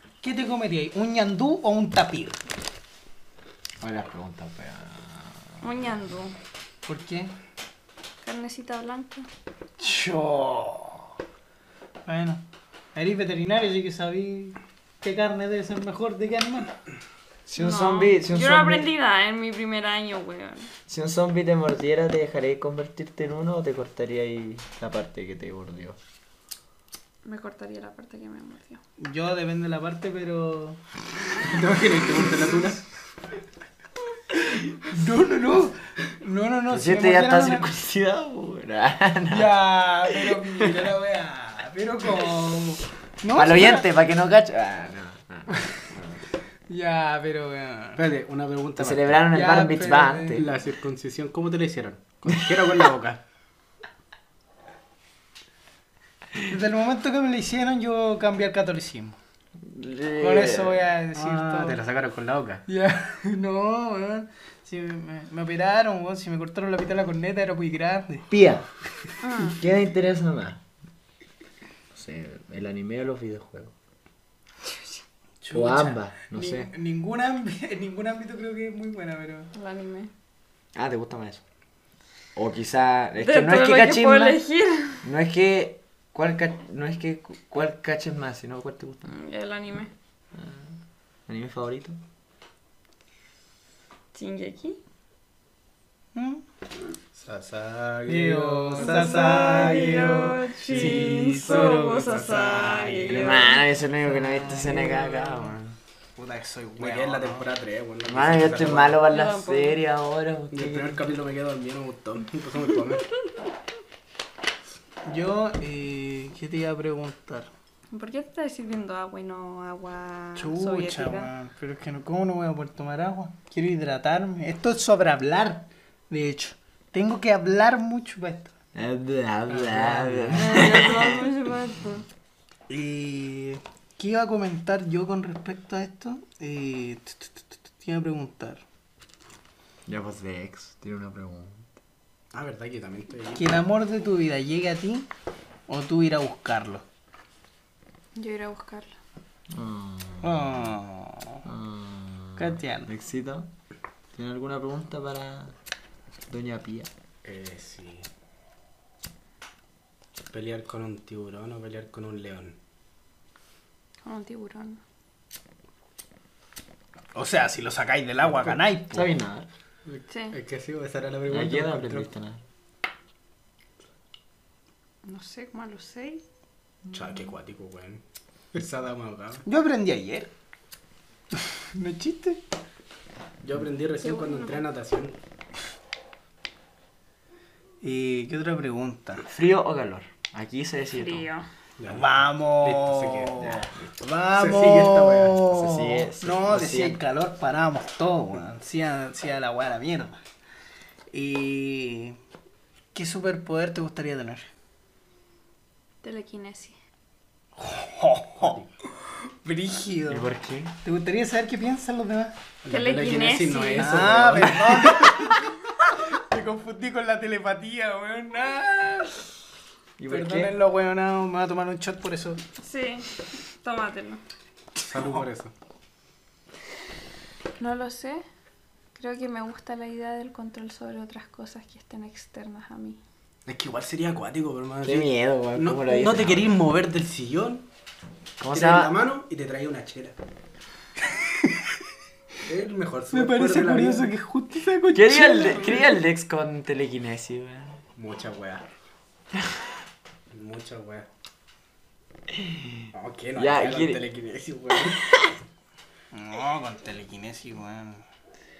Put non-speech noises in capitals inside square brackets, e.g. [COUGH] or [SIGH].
¿Qué te comeríais? ¿Un ñandú o un tapir? Buenas preguntas, pero. Moñando. ¿Por qué? Carnecita blanca. Yo. Bueno, eres veterinario, así que sabí qué carne debe ser mejor de qué animal. Si un No. zombie. Si un Yo no zombi- aprendí nada en mi primer año, weón. Si un zombie te mordiera, ¿te dejaría convertirte en uno o te cortaría ahí la parte que te mordió? Me cortaría la parte que me mordió. Yo depende de la parte, pero. [LAUGHS] ¿Te imaginas que corte la tula? No, no, no. No, no, no. si me este ya está mordieran una- circuncidado, po, weón. [LAUGHS] Ah, no. Ya, pero mira la weá. Pero como. No, Al si fuera- oyente, para que no cache. Ah, no. no. Ya, pero weón. Espérate, una pregunta. Te más. celebraron el Ya, Bar Mitzvah pero- antes. La circuncisión, ¿cómo te la hicieron? ¿Con tijera o con la boca? Desde el momento que me lo hicieron, yo cambié al catolicismo. eh, Con eso voy a decir Ah, todo. te la sacaron con la boca. Ya, [LAUGHS] no, weón. Si me, me operaron, weón. Si me cortaron la pita de la corneta, era muy grande. Pía, Ah, ¿qué te interesa más? No sé, el anime o los videojuegos. O Chucha. ambas, no Ni- sé. Ningún, ámbi- en [LAUGHS] ningún ámbito creo que es muy buena, pero. el anime. Ah, ¿te gusta más eso? O quizá, es que Dentro no es de que lo caches puedo más, elegir. no es que, cuál ca- no es que cu- cuál caches más, sino cuál te gusta más. Mm, El anime. ¿Anime favorito? Shingeki. ¿Mm? Sasageo, sasageo, somos Eh, Sasage. Ah. Hermano, yo soy el único que no he visto escena acá, acá, weón. Puta que soy Me quedé en la temporada 3, weón. Hermano, yo estoy eh, malo para Yo la tampoco. serie ahora. weón. En el primer capítulo me quedé dormido, me gustó. Empezó muy fome. Yo, eh, ¿qué te iba a preguntar? ¿Por qué te estás sirviendo agua y no agua Chucha, [LAUGHS] soviética? weón. Pero es que no, ¿cómo no voy a poder tomar agua? Quiero hidratarme. Esto es sobre hablar, de hecho. Tengo que hablar mucho para esto. Ah, Bla, bla, bla. Eh, ¿Qué iba a comentar yo con respecto a esto? Eh, t- t- t- t- te iba a preguntar. Ya pues de ex, tiene una pregunta. Ah, verdad que yo también estoy ahí. ¿Que el amor de tu vida llegue a ti o tú ir a buscarlo? Yo iré a buscarlo. Mm. Oh. Qué tierno. ¿Me excita? Ah, ¿Tiene alguna pregunta para Doña Pía? Eh, sí. Pelear con un tiburón o pelear con un león. Con un tiburón. O sea, si lo sacáis del agua, ganáis. po. ¿Sabes nada? Sí. Ah, Es que sí, esa era la Ayer pregunta. aprendiste nada. no sé, como a los seis. Chá, qué cuático, weón. Esa dama, weón. Yo aprendí ayer. [LAUGHS] ¿No es chiste? Yo aprendí recién Qué cuando bueno. entré a natación. ¿Y Eh, qué otra pregunta? ¿Frío o calor? Aquí se decide todo. Frío. Ya. ¡Vamos! Listo, se queda. Ya. ¡Vamos! Se sigue esta weá. Se sigue, se- no, se decía sigue. el calor, parábamos todo, weón. Hacía hacía la weá a la mierda. ¿Y qué superpoder te gustaría tener? Telequinesis. Brígido. ¿Y por qué? ¿Te gustaría saber qué piensan los demás? La Telequinesis. telequinesis no es eso, ah, weón. perdón. Me confundí con la telepatía, weón. Ah. ¿Y por qué? Perdónenlo, weón. no, me voy a tomar un shot por eso. Sí, tómatelo. Salud por eso. No lo sé. Creo que me gusta la idea del control sobre otras cosas que estén externas a mí. Es que igual sería acuático, pero madre. Qué miedo, weón. No, ¿Cómo lo Ah. no dices? te querís mover del sillón, ¿Cómo se tiras la llama? mano y te traía una [LAUGHS] chela. es el mejor Me superpoder parece de la vida. curioso que justo esa cochina. ¿Qué haría el, de- qué haría el Dex con telequinesis, weón? Mucha weá. Mucha weá. No, ¿qué? No, Ya, ya, quiere- telequinesis, weón. No, con telequinesis, weón.